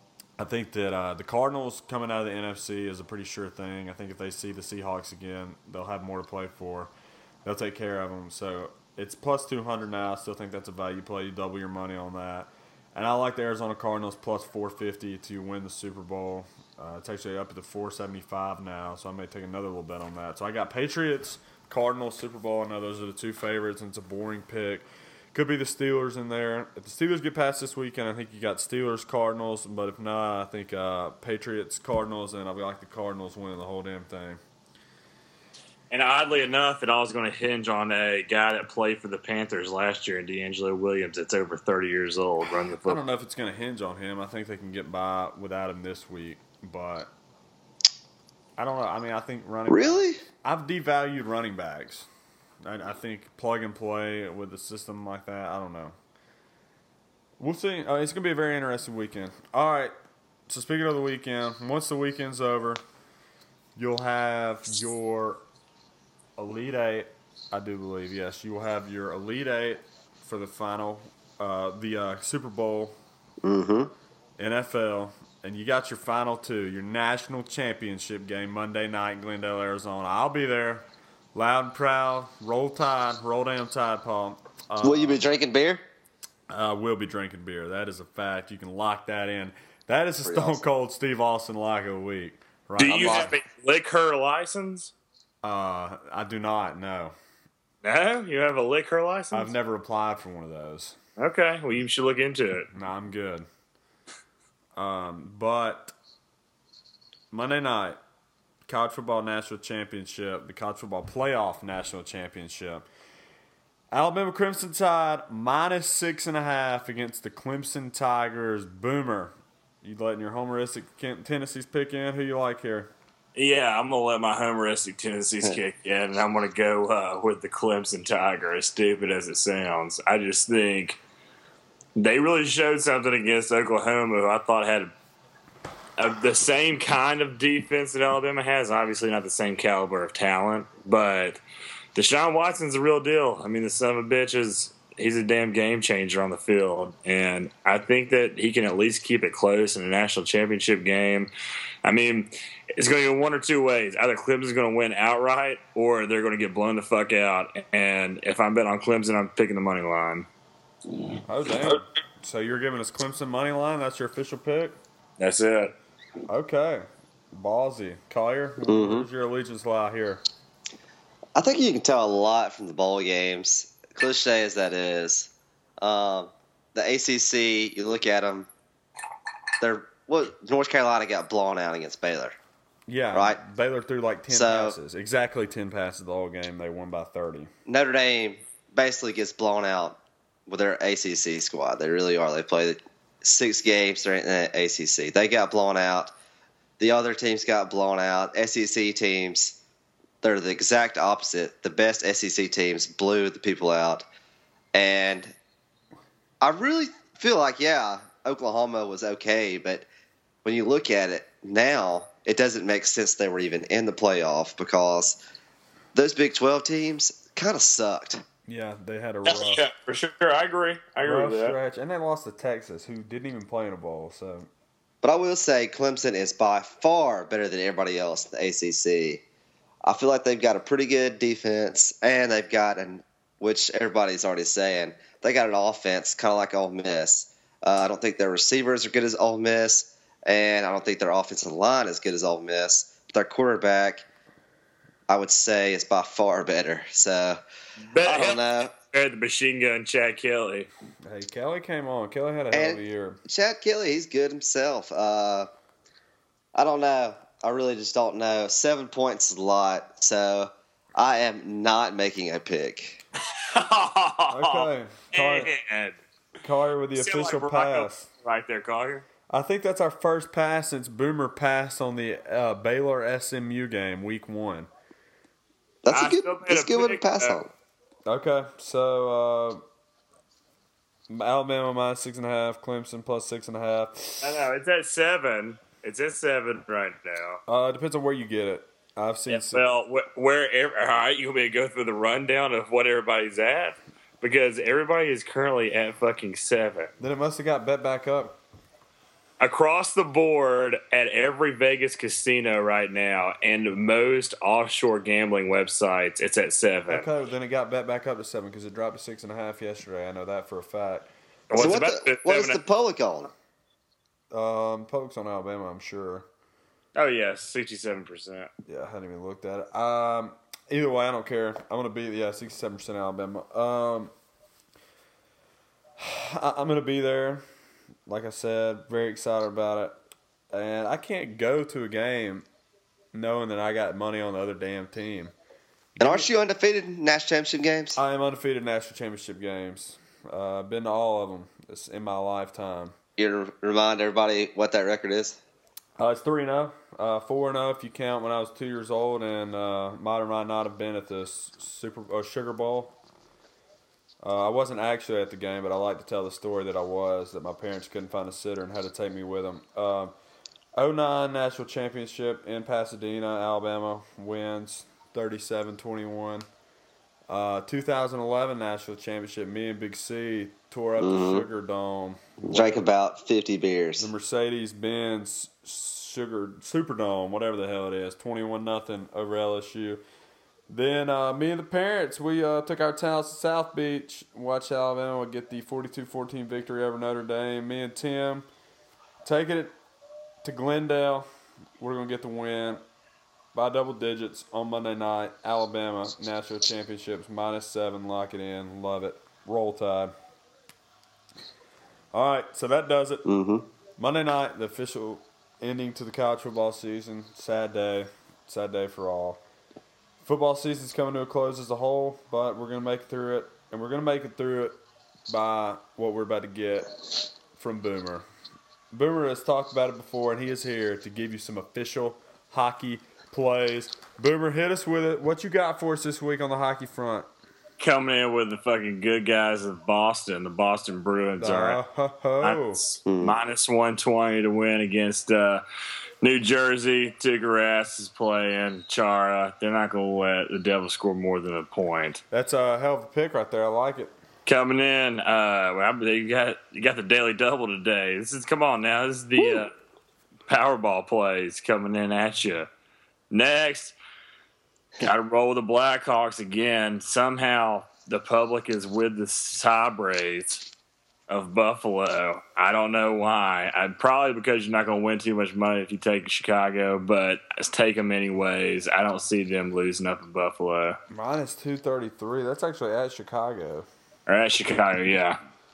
I think that uh, the Cardinals coming out of the NFC is a pretty sure thing. I think if they see the Seahawks again, they'll have more to play for. They'll take care of them. So it's plus 200 now. I still think that's a value play. You double your money on that. And I like the Arizona Cardinals plus 450 to win the Super Bowl. Uh, it's actually up to 475 now, so I may take another little bet on that. So I got Patriots, Cardinals, Super Bowl. I know those are the two favorites, and it's a boring pick. Could be the Steelers in there. If the Steelers get past this weekend, I think you got Steelers, Cardinals. But if not, I think uh, Patriots, Cardinals, and be like the Cardinals winning the whole damn thing. And oddly enough, it all is going to hinge on a guy that played for the Panthers last year, DeAngelo Williams, that's over 30 years old, running the football. I don't know if it's going to hinge on him. I think they can get by without him this week, but I don't know. I mean, I think running. Really? I've devalued running backs. I, I think plug and play with a system like that. I don't know. We'll see. Uh, it's going to be a very interesting weekend. All right. So speaking of the weekend, once the weekend's over, you'll have your Elite Eight. I do believe yes. You will have your Elite Eight for the final, uh, the uh, Super Bowl, Mm-hmm. NFL, and you got your final two, your national championship game Monday night in Glendale, Arizona. I'll be there, loud and proud. Roll Tide, roll damn Tide, Paul. Uh, Will you be drinking beer? I will be drinking beer. That is a fact. You can lock that in. That is a Pretty Stone awesome. Cold Steve Austin like a week. Right? Do I'm you locked- have a liquor license? Uh, I do not. No, No, you have a liquor license. I've never applied for one of those. Okay, well you should look into it. No, I'm good. Um, but Monday night, college football national championship, the college football playoff national championship. Alabama Crimson Tide minus six and a half against the Clemson Tigers. Boomer, you letting your homeristic Tennessee's pick in? Who you like here? Yeah, I'm gonna let my homeristic tendencies kick in, and I'm gonna go uh, with the Clemson Tiger. As stupid as it sounds, I just think they really showed something against Oklahoma. Who I thought had uh, the same kind of defense that Alabama has. Obviously, not the same caliber of talent, but Deshaun Watson's a real deal. I mean, the son of a bitch is he's a damn game changer on the field, and I think that he can at least keep it close in a national championship game. I mean, it's going to go one or two ways. Either Clemson's going to win outright, or they're going to get blown the fuck out. And if I'm betting on Clemson, I'm picking the money line. Oh damn! So you're giving us Clemson money line? That's your official pick? That's it. Okay, ballsy. Collier, Mhm. where's your allegiance lie here? I think you can tell a lot from the bowl games, cliche as that is. Um, the ACC, you look at them, they're what North Carolina got blown out against Baylor. Yeah, Right. Baylor threw like ten So- passes, exactly ten passes the whole game. They won by thirty. Notre Dame basically gets blown out with their ACC squad. They really are. They played six games during the ACC. They got blown out. The other teams got blown out. SEC teams, they're the exact opposite. The best SEC teams blew the people out. And I really feel like, yeah, Oklahoma was okay, but when you look at it now, it doesn't make sense they were even in the playoff because those Big 12 teams kind of sucked. Yeah, they had a rough, Yeah, for sure. I agree. I agree rough with that. stretch, and they lost to Texas, who didn't even play in a bowl. So But I will say Clemson is by far better than everybody else in the ACC. I feel like they've got a pretty good defense, and they've got an which everybody's already saying they got an offense kind of like Ole Miss. Uh, I don't think their receivers are good as Ole Miss, and I don't think their offensive line is good as Ole Miss. But their quarterback, I would say, is by far better. So Bet I don't know. compared to Machine Gun Chad Kelly. hey, Kelly came on. Kelly had a hell of a year. Chad Kelly, he's good himself. Uh, I don't know. I really just don't know. Seven points is a lot, so I am not making a pick. Okay, Collier, Man. Collier with the Sound official like pass. Right there, Collier. I think that's our first pass since Boomer passed on the uh, Baylor SMU game, week one. That's I a good. still made That's a a good one to pick, pass on. Okay, so uh, Alabama minus six and a half, Clemson plus six and a half. I know it's at seven. It's at seven right now. Uh, it depends on where you get it. I've seen. some- Well, wh- where all right, you want me to go through the rundown of what everybody's at? Because everybody is currently at fucking seven. then it must have got bet back up. Across the board at every Vegas casino right now and most offshore gambling websites, it's at seven. Okay, then it got bet back up to seven because it dropped to six and a half yesterday. I know that for a fact. What's so what, about the, what is the public on? Um, public's on Alabama, I'm sure. Oh, yeah, 67%. Yeah, I hadn't even looked at it. Um, either way, I don't care. I'm gonna be yeah, sixty-seven percent Alabama. Um, I, I'm gonna be there. Like I said, very excited about it, and I can't go to a game knowing that I got money on the other damn team. And aren't you undefeated in national championship games? I am undefeated in national championship games. Uh, I've been to all of them It's in my lifetime. You remind everybody what that record is. Uh, it's three and zero, uh, four and zero if you count when I was two years old, and uh, might or might not have been at the Super uh, Sugar Bowl. Uh, I wasn't actually at the game, but I like to tell the story that I was. That my parents couldn't find a sitter and had to take me with them. Um, 09 national championship in Pasadena, Alabama wins 37-21. Uh, 2011 national championship, me and Big C tore up the Sugar Dome. Drank about fifty beers. The Mercedes Benz Sugar Superdome, whatever the hell it is, twenty one nothing over LSU. Then uh, me and the parents, we uh, took our talents to South Beach, watched Alabama get the 42-14 victory over Notre Dame. Me and Tim taking it to Glendale. We're gonna get the win by double digits on Monday night. Alabama national championships minus seven, lock it in, love it. Roll Tide. All right, so that does it. Mm-hmm. Monday night, the official ending to the college football season. Sad day. Sad day for all. Football season's coming to a close as a whole, but we're going to make it through it. And we're going to make it through it by what we're about to get from Boomer. Boomer has talked about it before, and he is here to give you some official hockey plays. Boomer, hit us with it. What you got for us this week on the hockey front? Coming in with the fucking good guys of Boston. The Boston Bruins are at Uh, ho, ho. minus, minus 120 to win against uh, New Jersey. Tuukka Rask is playing. Chara. They're not going to let the Devils score more than a point. That's a hell of a pick right there. I like it. Coming in, uh, well, you got you got the daily double today. This is come on now. This is the uh, Powerball plays coming in at you. Next, got to roll with the Blackhawks again. Somehow the public is with the Sabres of Buffalo. I don't know why. I'd probably because you're not going to win too much money if you take Chicago, but let's take them anyways. I don't see them losing up in Buffalo. Minus 233. That's actually at Chicago. Or at Chicago, yeah.